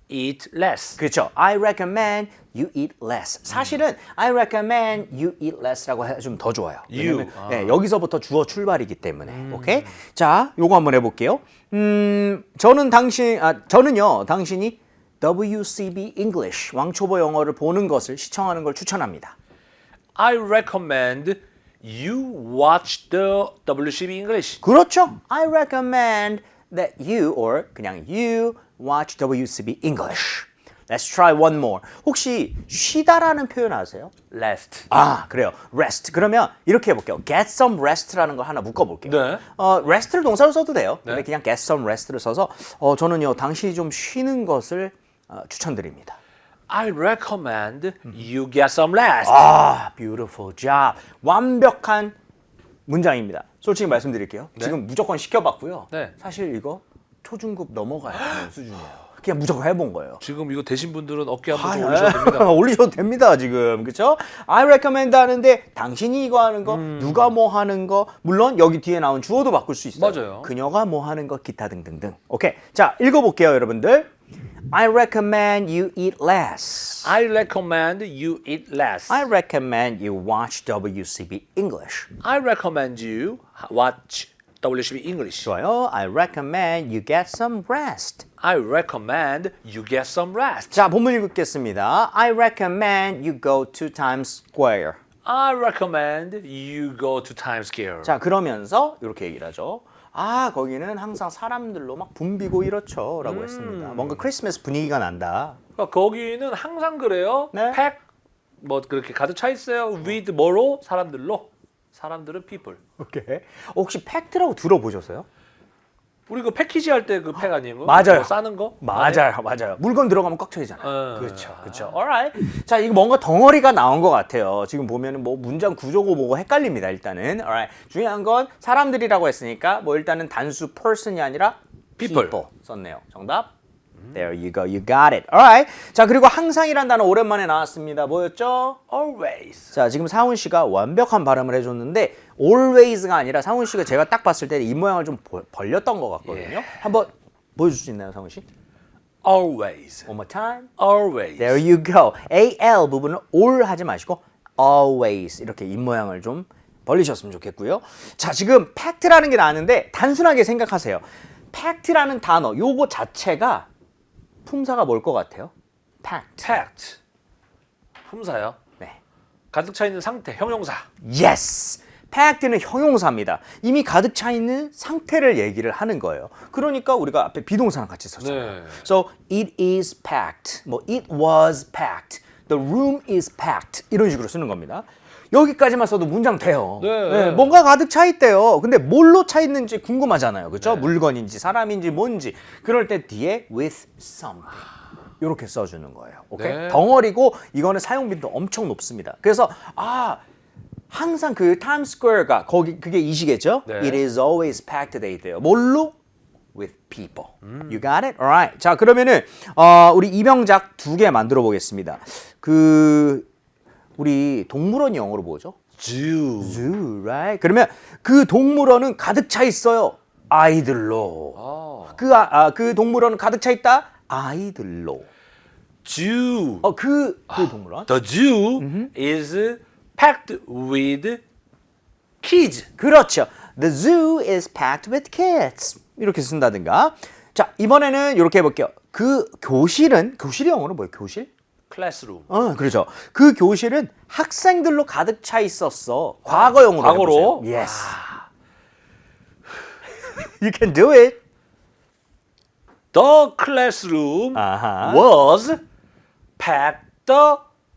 eat less. 그렇죠. I recommend you eat less. 사실은 I recommend you eat less라고 해주면 더 좋아요. You. 왜냐면 네, 여기서부터 주어 출발이기 때문에. 오케이. 자, 요거 한번 해볼게요. 음, 저는 당신, 아, 저는요 당신이 WCB English 왕초보 영어를 보는 것을 시청하는 걸 추천합니다. I recommend you watch the WCB English. 그렇죠. I recommend that you or 그냥 you watch WCB English. Let's try one more. 혹시 쉬다라는 표현 아세요? Last. 아 그래요. rest. 그러면 이렇게 해볼게요. get some rest라는 거 하나 묶어볼게요. 네. 어, rest를 동사로 써도 돼요. 근데 네. 그냥 get some rest를 써서 어, 저는요 당신이 좀 쉬는 것을 어, 추천드립니다. I recommend you get some rest. 아, beautiful job. 완벽한 문장입니다. 솔직히 말씀드릴게요. 지금 무조건 시켜봤고요. 네. 사실 이거 초중급 넘어가야 하는 수준이에요. 그냥 무조건 해본 거예요. 지금 이거 되신 분들은 어깨 한번 아, 좀 올리셔도 됩니다. 올리셔도 됩니다 지금 그렇죠? I recommend 하는데 당신이 이거 하는 거 누가 뭐 하는 거 물론 여기 뒤에 나온 주어도 바꿀 수 있어요 맞아요. 그녀가 뭐 하는 거 기타 등등등 오케이 자 읽어볼게요 여러분들 I recommend you eat less. I recommend you eat less. I recommend you watch WCB English. I recommend you watch WCB English. 좋아요. I recommend you get some rest. I recommend you get some rest. 자, 본문 읽겠습니다. I recommend you go to Times Square. I recommend you go to Times Square. 자, 그러면서 이렇게 얘기를 하죠. 아 거기는 항상 사람들로 막 붐비고 이렇죠 라고 음. 했습니다. 뭔가 크리스마스 분위기가 난다. 그러니까 거기는 항상 그래요. 네. 팩, 뭐 그렇게 가득 차 있어요. with 뭐로? 사람들로. 사람들은 people. 오케이. 혹시 팩트라고 들어보셨어요? 우리 그 패키지 할 때 그 팩 아니에요? 맞아요. 뭐 싸는 거? 맞아요, 맞아요. 물건 들어가면 꽉 차이잖아요. 어. 그렇죠, 그렇죠. Alright. 자 이거 뭔가 덩어리가 나온 것 같아요. 지금 보면은 뭐 문장 구조고 뭐고 헷갈립니다. 일단은. Alright. 중요한 건 사람들이라고 했으니까 뭐 일단은 단수 person이 아니라 People. 썼네요. 정답. There you go. You got it. Alright. 자 그리고 항상이란 단어 오랜만에 나왔습니다. 뭐였죠? always. 자 지금 상훈 씨가 완벽한 발음을 해줬는데 always가 아니라 상훈 씨가 제가 딱 봤을 때 이 모양을 좀 벌- 벌렸던 것 같거든요. 예. 한번 보여줄 수 있나요, 상훈 씨? always. One more time. always. There you go. al 부분은 all 하지 마시고 always 이렇게 입 모양을 좀 벌리셨으면 좋겠고요. 자 지금 팩트라는 게 나왔는데 단순하게 생각하세요. 팩트라는 단어 요거 자체가 품사가 뭘 것 같아요? 팩트. fact. 품사요. 네. 가득 차 있는 상태, 형용사. Yes. 팩트는 형용사입니다. 이미 가득 차 있는 상태를 얘기를 하는 거예요. 그러니까 우리가 앞에 비동사랑 같이 썼잖아요. 네. So it is packed. 뭐 it was packed. The room is packed. 이런 식으로 쓰는 겁니다. 여기까지만 써도 문장 돼요. 네. 뭔가 가득 차 있대요. 근데 뭘로 차 있는지 궁금하잖아요. 그렇죠? 물건인지 사람인지 뭔지. 그럴 때 뒤에 with something. 이렇게 써주는 거예요. 오케이? 네. 덩어리고 이거는 사용 빈도 엄청 높습니다. 그래서 아 항상 그 타임스퀘어가 거기 그게 이 시겠죠? 네. It is always packed day 돼요. 뭘로? With people. You got it? Alright. 자 그러면은 어, 우리 이병작 두 개 만들어 보겠습니다. 그 우리 동물원 영어로 뭐죠? zoo. zoo, right? 그러면 그 동물원은 가득 차 있어요. 아이들로. 그, 아, 아, 그 동물원은 가득 차 있다? 아이들로. zoo. 어, 그, 그 동물원? The zoo is packed with kids. 그렇죠. The zoo is packed with kids. 이렇게 쓴다든가. 자, 이번에는 이렇게 해볼게요. 그 교실은, 교실이 영어로 뭐예요? 교실? Classroom. 어, 그렇죠. 그 교실은 학생들로 가득 차 있었어. 과거용으로. 과거로? 해보세요. Yes. you can do it. The classroom 아하. was packed